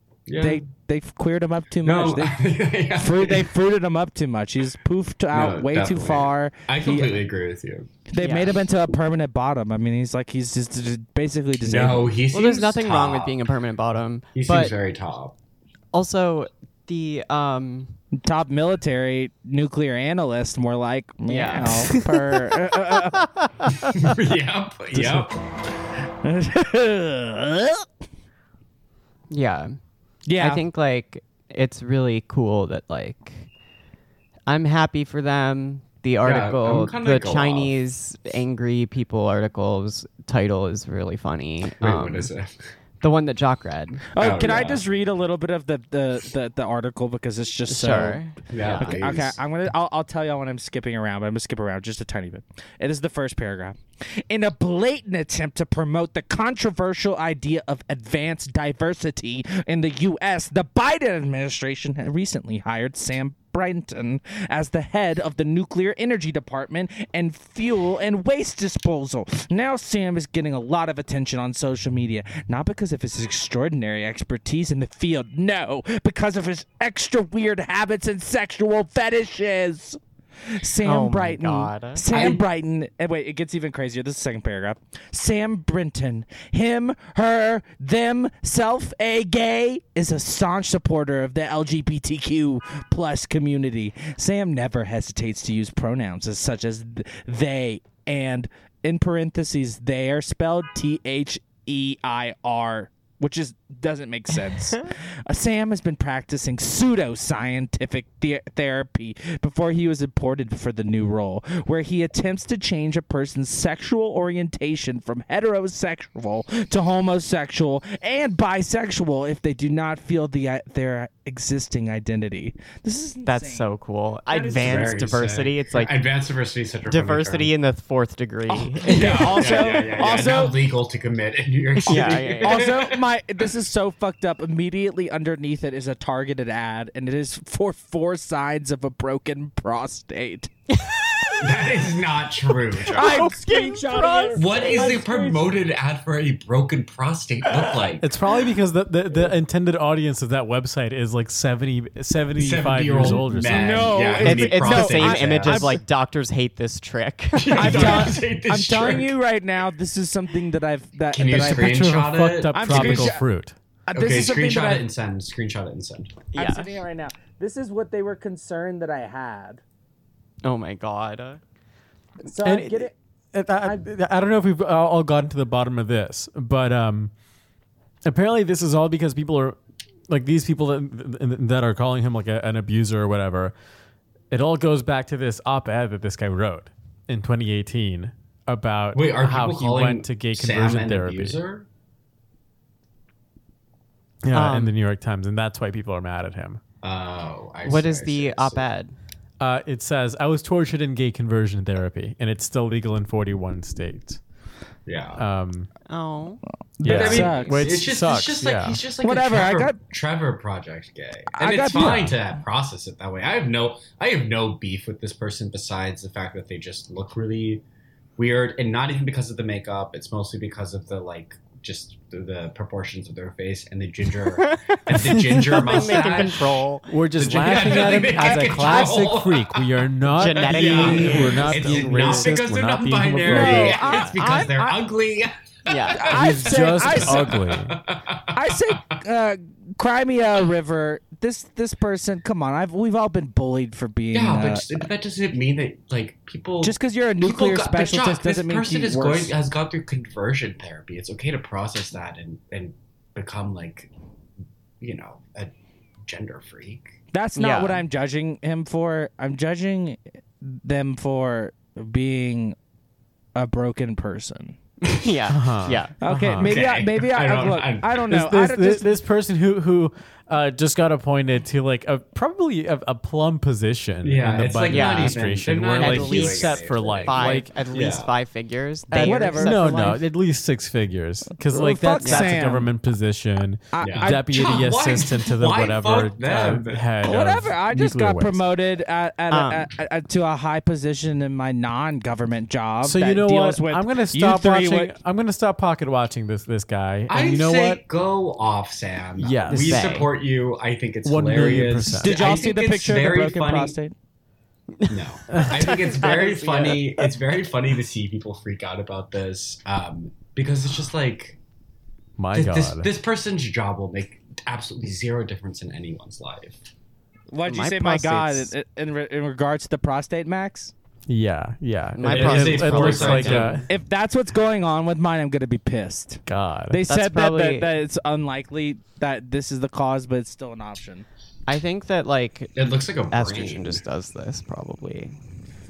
Yeah. they they cleared him up too No, much. They, yeah. fru- they fruited him up too much. He's poofed out way definitely. too far. I He- completely agree with you. they Yeah. made him into a permanent bottom. I mean, he's like he's just, just basically disabled. No, he seems Well, there's nothing top. wrong with being a permanent bottom, He seems but very top. also the um Top military nuclear analyst, more like Yeah. meow, purr. yep, yep. yeah. uh, yeah, I think like it's really cool that like I'm happy for them. The I'm article, kinda the go off. Chinese angry people article's title is really funny. Wait, Um, what is it? The one that Jock read. Oh, Oh, can I yeah. just read a little bit of the the, the, the article because it's just so Sure. Yeah. Okay, please. okay, I'm gonna. I'll, I'll tell y'all when I'm skipping around, but I'm gonna skip around just a tiny bit. It is the first paragraph. In a blatant attempt to promote the controversial idea of advanced diversity in the U.S., the Biden administration had recently hired Sam Brenton as the head of the nuclear energy department and fuel and waste disposal. Now Sam is getting a lot of attention on social media, not because of his extraordinary expertise in the field, no, because of his extra weird habits and sexual fetishes. Sam Oh my Brighton. God. Sam I- Brighton. And wait, it gets even crazier. This is the second paragraph. Sam Brinton, him, her, them, self, a gay, is a staunch supporter of the LGBTQ plus community. Sam never hesitates to use pronouns as such as th- they and in parentheses they are spelled T H E I R which is doesn't make sense. Uh, Sam has been practicing pseudoscientific the- therapy before he was imported for the new role, where he attempts to change a person's sexual orientation from heterosexual to homosexual and bisexual if they do not feel the uh, their existing identity. This is That's insane. so cool. Very Advanced diversity. sick. It's like advanced diversity is such a funny diversity term. in the fourth degree. Oh. yeah, also, also, now legal to commit in New York City. Yeah, yeah, yeah. also my this is so fucked up immediately underneath it is a targeted ad and it is for four signs of a broken prostate that is not true. Josh. i'm Broken screenshotting it. What is the promoted ad for a broken prostate look like? It's probably because the, the, the intended audience of that website is like 70, 75 years 70-year-old old or something. men. No, yeah, who it's, need it's the prostate same sex. image as like doctors hate this trick. i'm, Don't tell- take this I'm telling trick. you right now this is something that i've that, Can you that screen- I, Picture of a Screenshot fucked it. up I'm tropical screenshot- fruit. uh, this Okay, is something that screenshot it I, and send. Screenshot it and send. i'm yeah. sitting here right now this is what they were concerned that i had Oh my god. so And i it- get it I, I, I don't know if we've all all gotten to the bottom of this, but um, apparently this is all because people are like these people that, that are calling him like a, an abuser or whatever. It all goes back to this op-ed that this guy wrote in 2018 about Wait, are how people he calling went to gay Sam conversion an therapy. abuser? Yeah, in Um, the New York Times, and that's why people are mad at him. Oh, I What see, is I see, the I see. op-ed? Uh, it says, "I was tortured in gay conversion therapy, and it's still legal in 41 states." Yeah. Um, Oh. yeah, I mean, sucks. Which it's just, sucks, it's just like yeah. he's just like Whatever, A I Trevor, got- Trevor Project gay, I and it's got- fine to process it that way. I have no, I have no beef with this person besides the fact that they just look really weird, and not even because of the makeup. It's mostly because of the like just the, the proportions of their face and the ginger and the ginger They make it mustache. control. We're just The gen- laughing yeah, at him they as a make it classic control. freak. We are not Genetic- being, we're not it's being not racist. because we're they're not not being binary. homophobic. No, I- it's because I- they're I- ugly. Yeah. I He's say, just I say, ugly. I say uh, Crimea River. This this person, come on. I've we've all been bullied for being. Yeah, uh, but, just, but that doesn't mean that like people just because you're a people nuclear got- but specialist Jock, this doesn't mean person you is worse. going has gone through conversion therapy. It's okay to process that and and become like you know a gender freak. That's not Yeah. what I'm judging him for. I'm judging them for being a broken person. Yeah. Uh-huh. Yeah. Okay, Uh-huh. maybe I Okay. maybe I, I don't- look. I'm- I don't This, know. I this, don't this, just, this person who who uh, just got appointed to like a probably a, a plum position Yeah, in the it's like Biden not even- administration, they're where not like even doing he's set it. for life. Five, Like at least yeah. five figures. At They are whatever. set no, for no, life. at least six figures because Well, like fuck that's that's a Sam. government position, I- Yeah. I- deputy John, why- assistant to the why whatever fuck them? uh, head. of whatever. I just nuclear got waste. promoted at, at, Um, at, at, to a high position in my non-government job. So you that know deals what? With I'm you gonna stop three watching. would- I'm gonna stop pocket watching this this guy. And I you know say what? go off, Sam. Yes. we Say. support you. I think it's One million hilarious. percent. Did I y'all see think the it's picture of the very broken funny- prostate? No, I think it's very Honestly, funny. It's very funny to see people freak out about this um, because it's just like My this, God. this, this person's job will make absolutely zero difference in anyone's life. Why'd you My say, my God, prostate's- in, in, re- in regards to the prostate, Max? yeah, yeah. My it, prostate's it, it probably looks like broken. a If that's what's going on with mine, I'm going to be pissed. God. They That's said that, probably- that, that it's unlikely that this is the cause, but it's still an option. I think that like It looks like a estrogen brain. just does this probably.